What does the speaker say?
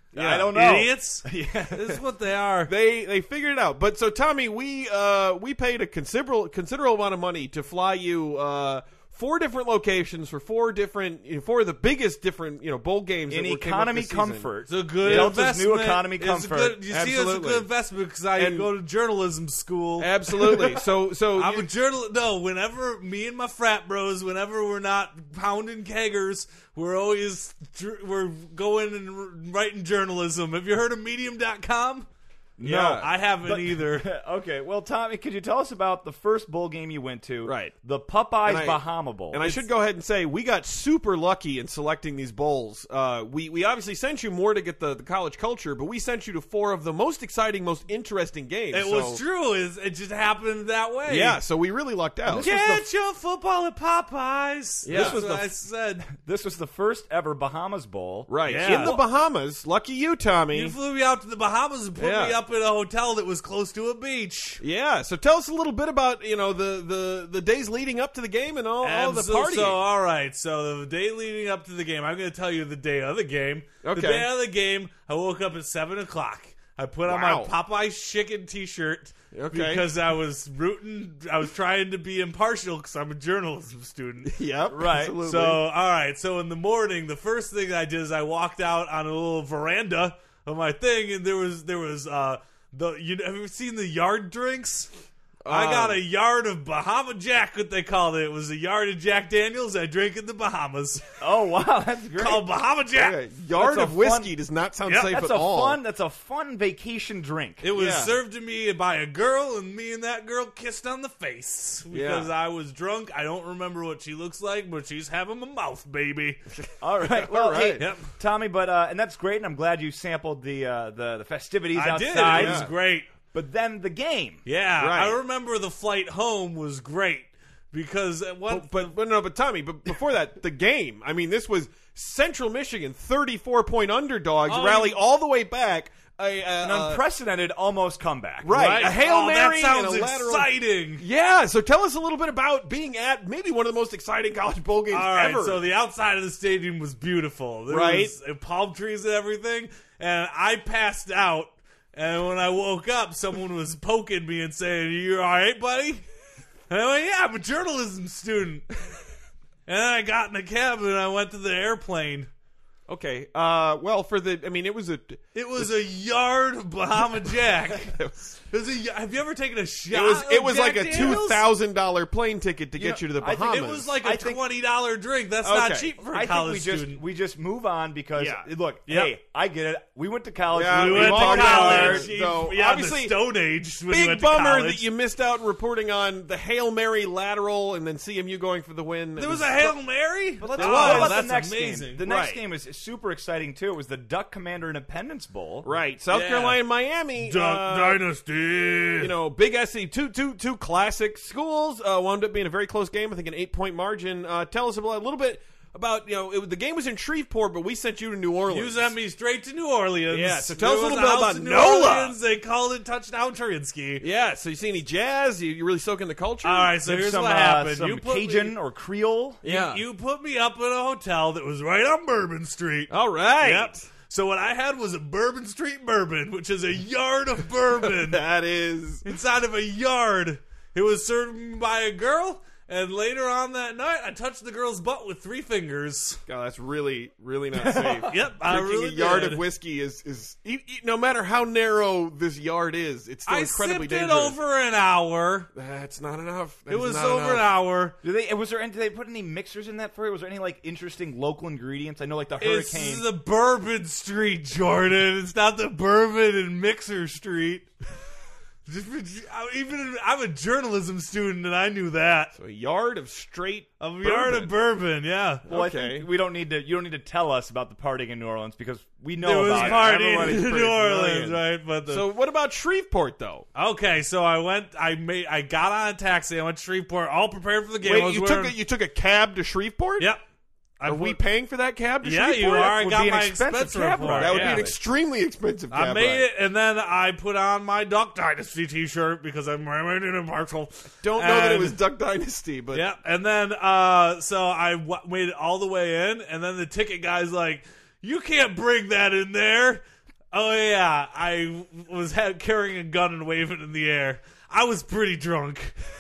I don't know. Idiots. this is what they are. They they figured it out. But so Tommy, we uh we paid a considerable considerable amount of money to fly you uh four different locations for four different you know, four of the biggest different you know bowl games In that were- came up economy this season. comfort, It's a good Delta's investment. new economy It's a comfort. good- you see, it's a Absolutely. good investment because I And- go to journalism school. Absolutely. So so I'm you- a journal. No, whenever me and my frat bros, whenever we're not pounding keggers, we're always dr- we're going and r- writing journalism. Have you heard of Medium.com? No, Yeah. I haven't either. okay, well, Tommy, could you tell us about the first bowl game you went to? Right. the Popeyes And I- Bahama Bowl. And I should go ahead and say we got super lucky in selecting these bowls. Uh, we we obviously sent you more to get the, the college culture, but we sent you to four of the most exciting, most interesting games. It so- was true. It's, it just happened that way. Yeah, so we really lucked out. Get your football at Popeyes. Yeah. That's This was what the- I said. This was the first ever Bahamas Bowl. right Yeah. in the Bahamas. Lucky you, Tommy. You flew me out to the Bahamas and put Yeah. me up up in a hotel that was close to a beach. Yeah, so tell us a little bit about you know the the, the days leading up to the game and all, all the Abso- partying. So, all right. So the day leading up to the game, I'm going to tell you the day of the game. Okay. The day of the game, I woke up at seven o'clock. I put on Wow. my Popeye chicken T-shirt Okay. because I was rooting. I was trying to be impartial because I'm a journalism student. Yep, Right. Absolutely. So, all right. So in the morning, the first thing I did is I walked out on a little veranda of my thing, and there was there was uh the you have you ever seen the yard drinks? Uh, I got a yard of Bahama Jack, what they called it. It was a yard of Jack Daniels I drank in the Bahamas Oh wow, that's great. called Bahama Jack. Okay, yard That's a of whiskey fun- does not sound Yep, safe that's at a all. fun. That's a fun vacation drink. It was Yeah. served to me by a girl, and me and that girl kissed on the face because I was drunk. I don't remember what she looks like, but she's having a mouth, baby. All right. Well, right. hey, Yep. Tommy, but uh, and that's great, and I'm glad you sampled the uh, the, the festivities I did. It outside. was great. But then the game. Yeah, Right. I remember the flight home was great because at one Oh, But, but but no, but Tommy, but before that, the game. I mean, this was Central Michigan, thirty-four point underdogs, Oh, rally you- all the back. A, uh, An uh, unprecedented almost comeback. right, a hail oh, mary that sounds and a lateral. exciting. Yeah, so tell us a little bit about being at maybe one of the most exciting college bowl games All right, ever. so the outside of the stadium was beautiful. There Right. was, uh, palm trees and everything, and I passed out. And when I woke up, someone was poking me and saying, "You all right, buddy?" And I went, "Yeah, I'm a journalism student." and then I got in a cab and I went to the airplane. okay, uh, well, for the, I mean, it was a, It was a yard of Bahama Jack. it was, It was a- have you ever taken a shot? it was, of it was Jack like a Daniels? two thousand dollar plane ticket to get you to the I think it Bahamas. It was like a I think- twenty dollar drink. That's not Okay. cheap for a I think we college just student. we just move on because Yeah. look, Yep. hey, I get it. We went to college. Yeah, we we went all to got college. there. so yeah, obviously, the Stone Age. When you Big went bummer to college. that you missed out reporting on the Hail Mary lateral and then CMU going for the win. There was a hail mary. But let's Oh, talk about that's the next amazing. game. The next Right. game was super exciting too. It was the Duck Commander Independence Bowl. right. South Yeah. Carolina, Miami. Duck uh, Dynasty. you know, big SC, two, two, two classic schools. Uh, wound up being a very close game. I think an eight point margin. Uh, tell us a little bit about you know it, the game was in Shreveport, but we sent you to New Orleans. you sent me straight to New Orleans. Yeah, so tell us a There was little bit house about in New NOLA. Orleans. They called it touchdown Trinsky. yeah. So you see any jazz? You, you really soak in the culture? All right, so Give here's some, what uh, happened. some you put Cajun me, or Creole. Yeah. you put me up in a hotel that was right on Bourbon Street. All Oh, right. Yep. So what I had was a Bourbon Street bourbon, which is a yard of bourbon That is. inside of a yard. It was served to me by a girl, and later on that night, I touched the girl's butt with three fingers. God, that's really, really not safe. Yep, I Drinking really a yard did. of whiskey is is e- e- no matter how narrow this yard is, it's still I incredibly sipped it dangerous. over an hour. That's not enough. That It is was not over an enough. hour. Do they? Was there? any- Did they put any mixers in that for you? Was there any like interesting local ingredients? I know like the It's hurricane. the Bourbon Street, Jordan. It's not the Bourbon and Mixer Street. I- Even I'm a journalism student, and I knew that. A yard of straight A yard of bourbon, yeah. Well, I Okay. think we don't need to. You don't need to tell us about the partying in New Orleans because we know It was about party it. in Everybody's pretty New Orleans, familiar. right? But the So what about Shreveport though? Okay, so I went. I made. I got on a taxi. I went to Shreveport, all prepared for the game. I Wait, was you wearing, took a, you took a cab to Shreveport? Yep. I Are we put- paying for that cab to Yeah, Shreveport? you are. I would got be an my expensive expense cab report. ride. That would yeah. be an extremely expensive cab. I made ride. it, and then I put on my Duck Dynasty T-shirt because I'm wearing it in partial. Don't know that it And- was Duck Dynasty, but Yeah, and then uh, so I w- made it all the way in, and then the ticket guy's like, "You can't bring that in there." Oh yeah, I was ha- carrying a gun and waving it in the air. I was pretty drunk.